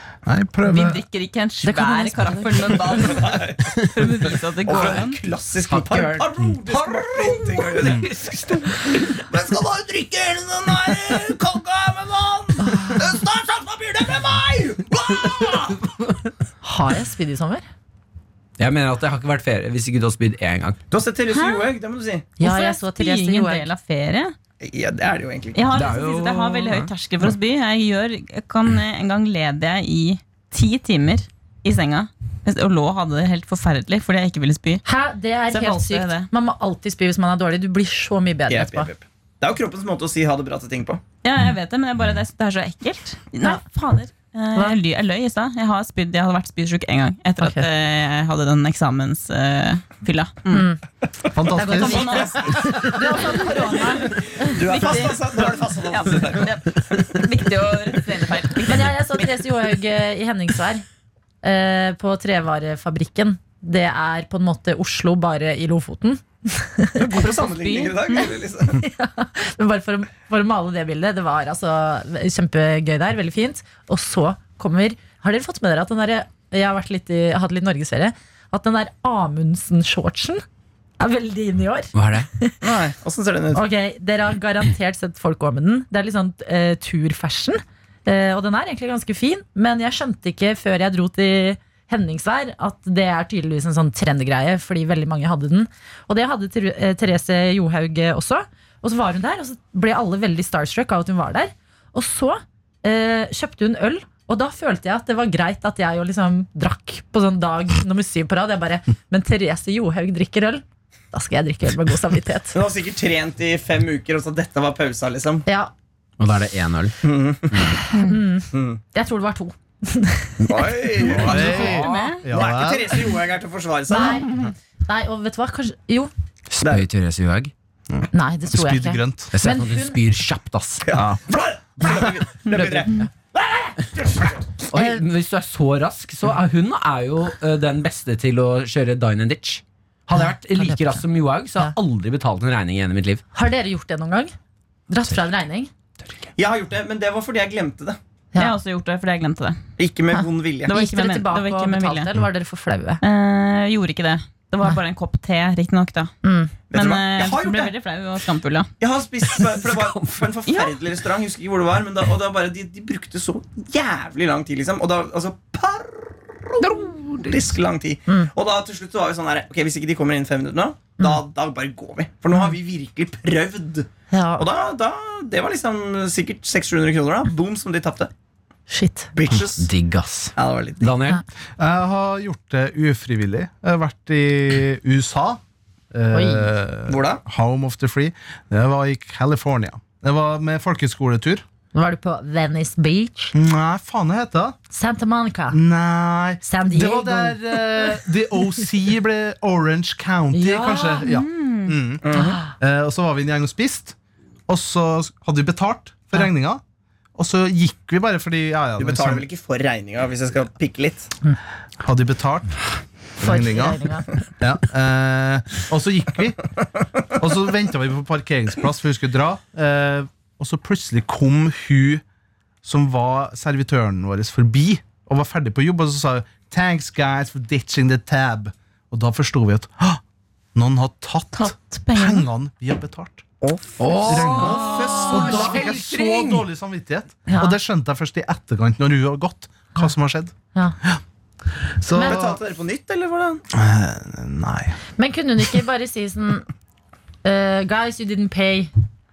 Nei, Vi prøver. drikker ikke en Det kan man svær karaffel med vann. For å bevise at det går an. klassisk par- parodisk Martin-ting å gjøre. Men skal bare drikke hele den der kolka med vann! Snart sjansepapir, det med meg! Har jeg spydd i sommer? Jeg mener at jeg har ikke vært ferie hvis ikke du har spydd én gang. Du har sett Therese Johaug, det må du si. Ja, Hvorfor jeg er så spying Therese en Johaug. del av ferie? Ja, det er det jo egentlig ikke. Jeg har, Det er liksom jo- sist, jeg har veldig høy terskel for å spy. Jeg gjør, jeg kan, en gang led jeg i ti timer i senga og lå og hadde det helt forferdelig fordi jeg ikke ville spy. Hæ, det er Så jeg helt valgte sykt. det. Man må alltid spy hvis man er dårlig. Du blir så mye bedre Jepp, etterpå. jepp, jepp. Det er jo kroppens måte å si ha det bra til ting på. Ja, jeg vet det, men jeg bare, det, er, det er så ekkelt. Nei, fader. Eh, Jeg, ly, jeg løy i stad. Jeg har spydd, jeg hadde vært spydsjuk én gang etter Ok. at eh, jeg hadde den eksamensfylla. Mm. Mm. Det er Fantastisk. godt å vite. Du er fast, altså. Nå er du fast, altså. Viktig å rettslegge feil. Men jeg, jeg så Therese Johaug eh, i Henningsvær eh, på Trevarefabrikken. Det er på en måte Oslo, bare i Lofoten. Hvorfor sammenligninger i dag? eller Liksom. Men bare for, å- for å male det bildet. Det var altså kjempegøy der. Veldig fint. Og så kommer Har dere fått med dere at den der, jeg har vært litt i, hatt litt norgesferie? At den der Amundsen-shortsen er veldig inn i år. Hva er det? Nei, Åssen ser den ut? Ok, Dere har garantert sett folk gå med den. Det er litt sånn eh, turfashion. Eh, og den er egentlig ganske fin, men jeg skjønte ikke før jeg dro til Henningsvær at det er tydeligvis en sånn trendgreie, fordi veldig mange hadde den. Og det hadde Ther- eh, Therese Johaug eh, også. Og så var hun der, og så ble alle veldig starstruck av at hun var der. Og så eh, kjøpte hun øl, og da følte jeg at det var greit at jeg jo liksom drakk på sånn dag nummer syv på rad. Jeg bare Men Therese Johaug drikker øl. Da skal jeg drikke øl med god samvittighet. Hun har sikkert trent i fem uker, og så dette var pausa, liksom. Ja, Og da er det én øl. Jeg tror det var to. Oi. Ja, Nå er ikke vel. Therese Johaug her til å forsvare seg. Nei. Nei, og vet du hva? Kanskje, jo. Spøy Therese Johaug. Nei, det tror jeg Spydd ikke. grønt. Jeg ser Men at du hun- spyr kjapt, ass. Det er bedre. Oi, men hvis du er så rask, så er hun er jo ø, den beste til å kjøre dine and ditch. Hadde jeg vært like rask som Johaug, så hadde jeg aldri betalt en regning igjen i mitt liv. Har dere gjort det noen gang? Dratt fra en regning? Jeg har gjort det, men det var fordi jeg glemte det. Jeg har også gjort det fordi jeg glemte det. Ikke med vond vilje. Det var Gikk ikke med dere men- det tilbake var ikke og med betalte, vilje. eller var dere for flaue? Eh, gjorde ikke det. Det var bare en kopp te, riktignok. da. Vet Men du hva? eh, Mm. Jeg har ble gjort det! veldig flau og skamfull. Ja. Jeg har spist For det var på en forferdelig restaurant. Jeg husker ikke hvor det var men da, og da bare, de, de brukte så jævlig lang tid, liksom. Og da, altså Parodisk lang tid. Mm. Og da til slutt så var vi sånn her Ok, Hvis ikke de kommer innen fem minutter nå, da, da bare går vi. For nå har vi virkelig prøvd. Og Ja, da, da Det var liksom sikkert 600-700 kroner, da. Boom, som de tapte. shit. Bitches. Digg, ass. Ja, det var litt Daniel, Jeg har gjort det ufrivillig. Jeg har vært i USA. Eh, Hvor da? Home of the free. Det var i California. Det var med folkehøyskoletur. Var du på Venice Beach? Nei, faen hva heter det? Santa Monica? Mm, Nei San Det Diego? var der eh, The OC ble Orange County, Ja. Ah. kanskje. Ja. Mm. Eh, og så var vi en gjeng og spiste, og så hadde vi betalt for regninga. Og så gikk vi bare fordi ja, ja, Du men betaler så vel ikke for regninga, hvis jeg skal pikke litt? Hadde vi betalt For regninga. regninga. Ja, eh, og så gikk vi. Og så venta vi på parkeringsplass, for vi skulle dra. Eh, og så plutselig kom hun som var servitøren vår, forbi og var ferdig på jobb. Og så sa hun 'Thanks, guys, for ditching the tab'. Og da forsto vi at «Hå! noen har tatt, Tatt pengene. pengene vi har betalt. Og Da fikk jeg så dårlig samvittighet. Og det skjønte jeg først i etterkant, når hun har gått. Hva som har skjedd. Ja. Så Betalte dere på nytt, eller hvordan? Nei. Men kunne hun ikke bare si sånn eh, Guys, you didn't pay.